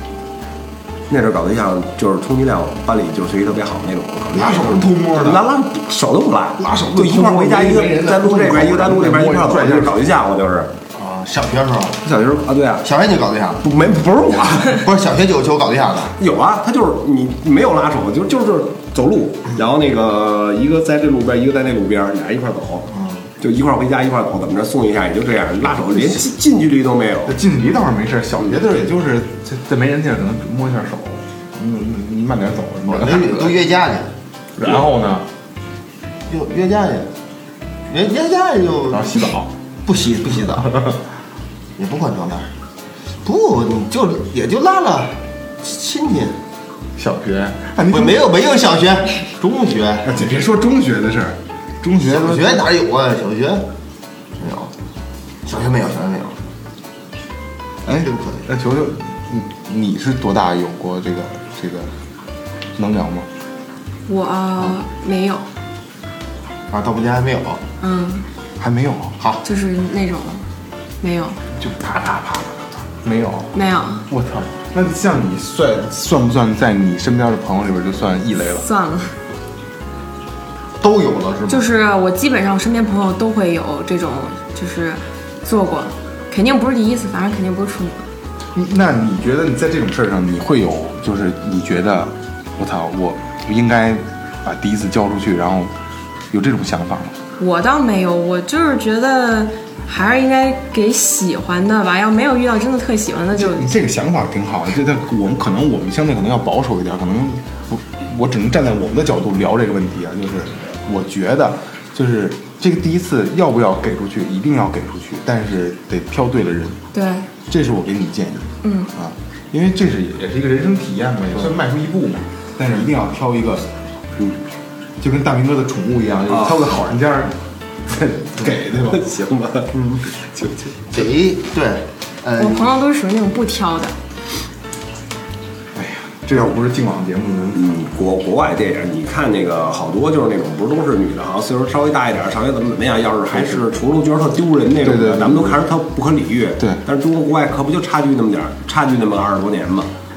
那阵儿搞对象就是充其量班里就是学习特别好那种，拉手偷摸的拉拉手都不拉，拉手就一块儿回家，一个没人的单独这边，一个单独那边，一块儿走，拽一下就是搞对象，我就是。啊，小学时候，我小学时候啊，对啊，小学你就搞对象了？不没不是我， 不是小学就有求搞对象的，有啊，他就是你没有拉手，就就是走路，然后那个一个在这路边，一个在那路边，俩一块儿走，嗯就一块儿回家一块儿走，怎么着送一下也就这样，拉手连近近距离都没有。近离倒是没事儿，小学的时候也就是在在没人地儿可能摸一下手，你你你慢点走什么我的。们都约架去，然后呢，约约架去，约约架去就然后洗澡，不洗不洗澡，也不换床单，不你就也就拉拉亲戚，小学，啊、你我怎么没有没有小 学，中学，啊，姐别说中学的事儿，中学哎小学哪有啊？小学没有，小学没有，小学没有，哎真可以，那球球，你你是多大有过这个这个能聊吗？我、啊没有，啊，到目前还没有。嗯，还没有，好，就是那种没有就啪啪啪啪啪，没有。没有，我操，嗯那像你算算不算在你身边的朋友里边就算异类了？算了。都有了是吗？就是我基本上身边朋友都会有这种，就是做过，肯定不是第一次，反正肯定不是处女。你那你觉得你在这种事儿上，你会有就是你觉得，我操，我应该把第一次交出去，然后有这种想法吗？我倒没有，我就是觉得还是应该给喜欢的吧，要没有遇到真的特喜欢的就你这个想法挺好，这这我们可能我们相对可能要保守一点，可能我我只能站在我们的角度聊这个问题啊，就是我觉得就是这个第一次要不要给出去，一定要给出去，但是得挑对了人，对，这是我给你建议嗯，啊，因为这是也是一个人生体验嘛，也算迈出一步嘛，但是一定要挑一个，嗯，就跟大明哥的宠物一样，就是挑个好人家儿给对 吧？行吧，嗯，就就得对，呃我，朋友都是属于那种不挑的，哎呀，这要不是净网节目，嗯，国国外电影，你看那个好多就是那种不是都是女的，好像岁数稍微大一点，上学怎么怎么样，要是还是除了觉得特丢人那种对对的，对咱们都看着特不可理喻。对但是中国国外可不就差距那么点儿，差距那么二十多年嘛。